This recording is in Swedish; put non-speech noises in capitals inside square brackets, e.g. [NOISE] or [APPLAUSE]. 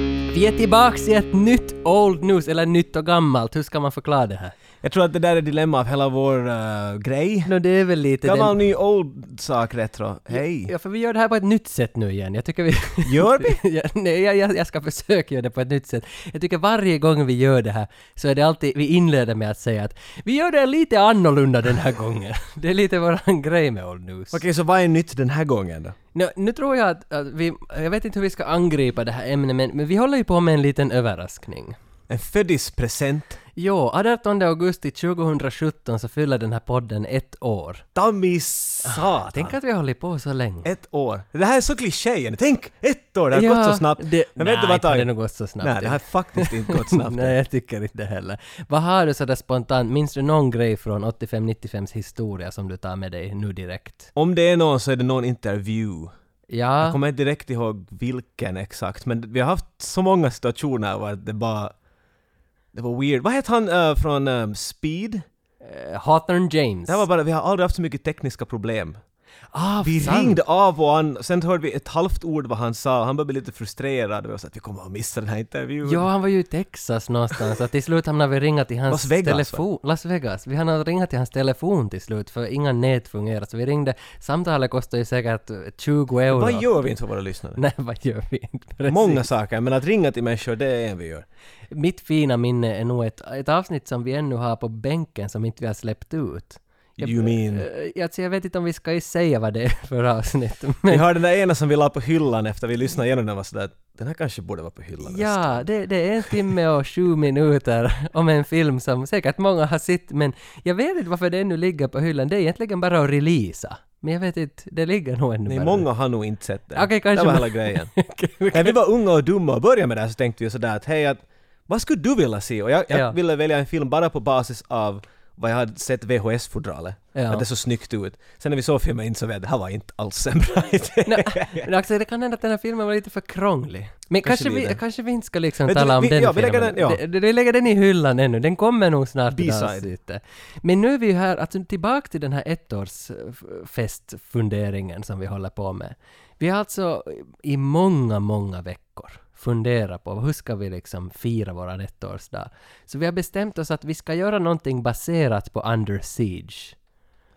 Vi är tillbaks i ett nytt Old News, eller nytt och gammalt. Hur ska man förklara det här? Jag tror att det där är dilemma av hela vår eh, grej. Nå, det är väl lite... Gammal, den... ny, old sak retro. Hej! Ja, för vi gör det här på ett nytt sätt nu igen. Jag tycker vi... Gör vi? [LAUGHS] Ja, Nej, jag, jag, jag ska försöka göra det på ett nytt sätt. Jag tycker varje gång vi gör det här så är det alltid, vi inleder med att säga att vi gör det lite annorlunda den här gången. [LAUGHS] Det är lite våran grej med Old News. Okej, så vad är nytt den här gången då? Nu, nu tror jag att, att vi, jag vet inte hur vi ska angripa det här ämnet men, men vi håller ju på med en liten överraskning. En födispresent. Jo, 18 augusti 2017 så fyller den här podden ett år. Ta mig satan! Tänk att vi har hållit på så länge. Ah, Ett år. Det här är så kliché Tänk! Ett år! Det har gått så snabbt. Det, Men nej, vet du vad inte har det Tage? nog gått så snabbt. Nej, det har faktiskt inte gått [LAUGHS] snabbt. [LAUGHS] Nej, jag tycker inte heller. Vad har du sådär spontant, minns du någon grej från 85-95s historia som du tar med dig nu direkt? Om det är någon så är det någon intervju. Jag Ja, kommer inte direkt ihåg vilken exakt, men vi har haft så många situationer var det bara... Det var weird. Vad heter han eh, från eh, Speed? eh, Hawthorne James. Det här var bara, vi har aldrig haft så mycket tekniska problem. ah, Vi sant. ringde av och an, sen hörde vi ett halvt ord vad han sa, han började bli lite frustrerad och jag sa att vi kommer att missa den här intervjun. Ja, han var ju i Texas någonstans och till slut hamnade vi ringa till hans Las Vegas, telefon. Las Vegas. Vi hann ringa till hans telefon till slut för inga nät fungerar. Så vi ringde. Samtalet kostade ju säkert eh, 20 euro. Vad gör vi inte för våra lyssnare? [LAUGHS] Nej, vad gör vi inte? Precis. Många saker, men att ringa till människor, det är en vi gör. Mitt fina minne är nog ett, ett avsnitt som vi ännu har på bänken som inte vi har släppt ut. You mean... Eh, Alltså jag vet inte om vi ska ju säga vad det är för avsnitt. Men Vi har den där ena som vi la på hyllan efter vi lyssnade igenom den var sådär att den här kanske borde vara på hyllan. ja, det, det är en timme och sju minuter om en film som säkert många har sett men jag vet inte varför det ännu ligger på hyllan. Det är egentligen bara att releasa. Men jag vet inte, det ligger nog ännu Nej, bara. många har nog inte sett den. Okej, Det var kanske man- hela grejen. Okej, okej. När vi var unga och dumma och började med det här så tänkte vi sådär att hej, att, vad skulle du vilja se? Och jag, jag Ja. ville välja en film bara på basis av vad jag hade sett VHS-fodralet. Ja. Att det såg snyggt ut. Sen när vi såg filmen insåg vi att det här var inte alls en bra [LAUGHS] idé. Nå, [LAUGHS] Men alltså, det kan hända att den här filmen var lite för krånglig. Men Kanske kanske, lite. vi, kanske vi inte ska liksom Men du, tala om vi- den ja, vi lägger filmen. den- ja. Det- det- Vi lägger den i hyllan ännu, den kommer nog snart till B-side. avsnittet. Men nu är vi ju här, alltså tillbaka till den här ettårsfestfunderingen som vi håller på med. Vi har alltså i många, många veckor funderat på hur ska vi liksom fira våran ettårsdag. Så vi har bestämt oss att vi ska göra någonting baserat på Under Siege.